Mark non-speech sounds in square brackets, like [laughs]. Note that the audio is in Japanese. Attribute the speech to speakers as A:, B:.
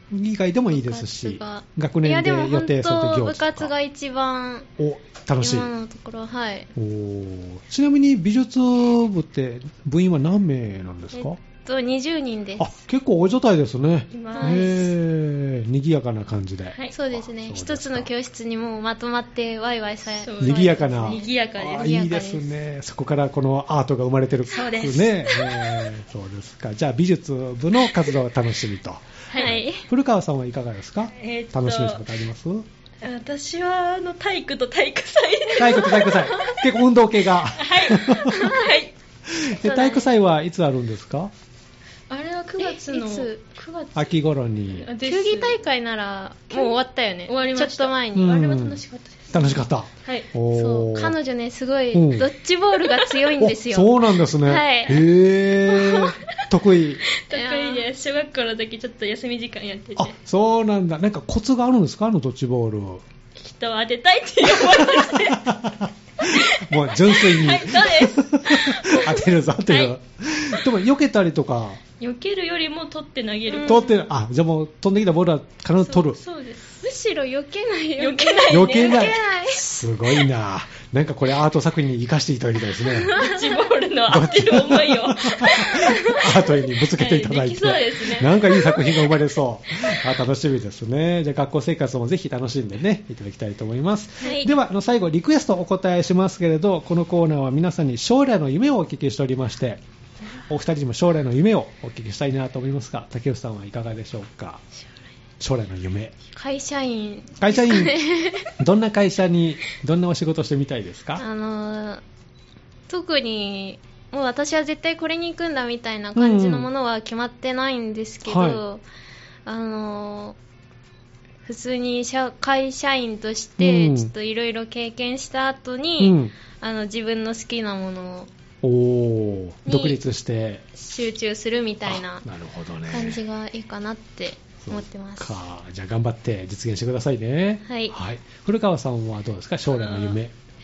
A: 以外でもいいですし
B: 部活が、
A: 学
B: いや
A: 年で
B: で
A: 予
B: も本
A: 定されて
B: 当
A: 行
B: 部
A: 事とか
B: 活が一番
A: お、楽しい。
B: 今のところはい
A: おーちなみに美術部って部員は何名なんですか
B: と20人で
A: あ、結構大所帯ですね。
C: い
A: へ
C: ます
A: ー、賑やかな感じで。
C: はい
B: すそうですね
A: あそうですか
B: 一つの教室にもうまとまってワイワイさ
C: そう
A: 賑やかな。
C: 賑やかです
A: あいいですね。そこからこのアートが生まれてる。
C: そうです
A: ね。えーそうですか。じゃあ美術部の活動を楽しみと。
B: [laughs] はい
A: 古川さんはいかがですか、
C: えーっと
A: 楽しみなことあります
C: 私はあの体育と体育
A: [laughs]
C: 祭
A: 体育と体育
C: [laughs]
A: 祭。結構運動系が。
C: はい
A: で体育祭はいつあるんですか
C: あれは9月の
B: えいつ
C: 9月
A: 秋頃に。
C: です
B: 球技大会ならもう終わったよね
C: 終わりました
B: ちょっと前
A: う
B: に、
A: ん
C: あれは楽しかったです
A: 楽しかった。
C: はい
B: そ
A: お
B: う
A: ー
B: 彼女ねすごい
A: うん
B: ドッジボールが強いんですよ
A: お [laughs] そうなんですね。
B: はい
A: へ
C: [laughs]
A: ー。得意。
C: 得意です小学校の時ちょっと休み時間やってて
A: あ、そうなんだ。なんかコツがあるんですかあのドッジボール。も
C: 人を当てたいっていう思いです
A: う純粋
C: [laughs]
A: に
C: はいそうです
A: [laughs] 当てるぞっていう。
C: は
A: でも避けたりとか、
C: 避けるよりも取って投げる
B: うん
A: 取って、あ、じゃあもう飛んできたボールは必ず取る。
C: そうそうです
B: むしろ避けないよ、
C: 避
B: ね、
C: けない
A: 余計な
B: 避けない
A: すごいな。なんかこれアート作品に生かしていただきたいですね。
C: [laughs] ドッジボールの当てる思いを。
A: アートにぶつけていただいて。
C: はいできそうですね
A: なんかいい作品が生まれそう。あ楽しみですね。じゃあ学校生活もぜひ楽しんでね、いただきたいと思います。
B: はい
A: では、あの最後、リクエストお答えしますけれど、このコーナーは皆さんに将来の夢をお聞きしておりまして、お二人にも将来の夢をお聞きしたいなと思いますが、竹内さんはいかがでしょうか将来の夢。
B: 会社員
A: 会社員、どんな会社に、どんなお仕事してみたいですか
B: あのー特にもう私は絶対これに行くんだみたいな感じのものは決まってないんですけど、
A: は
B: あのー普通に社会社員として
A: うん
B: ちょっといろいろ経験した後
A: う
B: に、
A: ん。
B: あの自分の好きなものを
A: おお独立して。
B: 集中するみたいな
A: あなるほどね。
B: 感じがいいかなって思ってます
A: そうか。じゃあ頑張って実現してくださいね。
B: はい
A: 古川さんはどうですか将来の夢。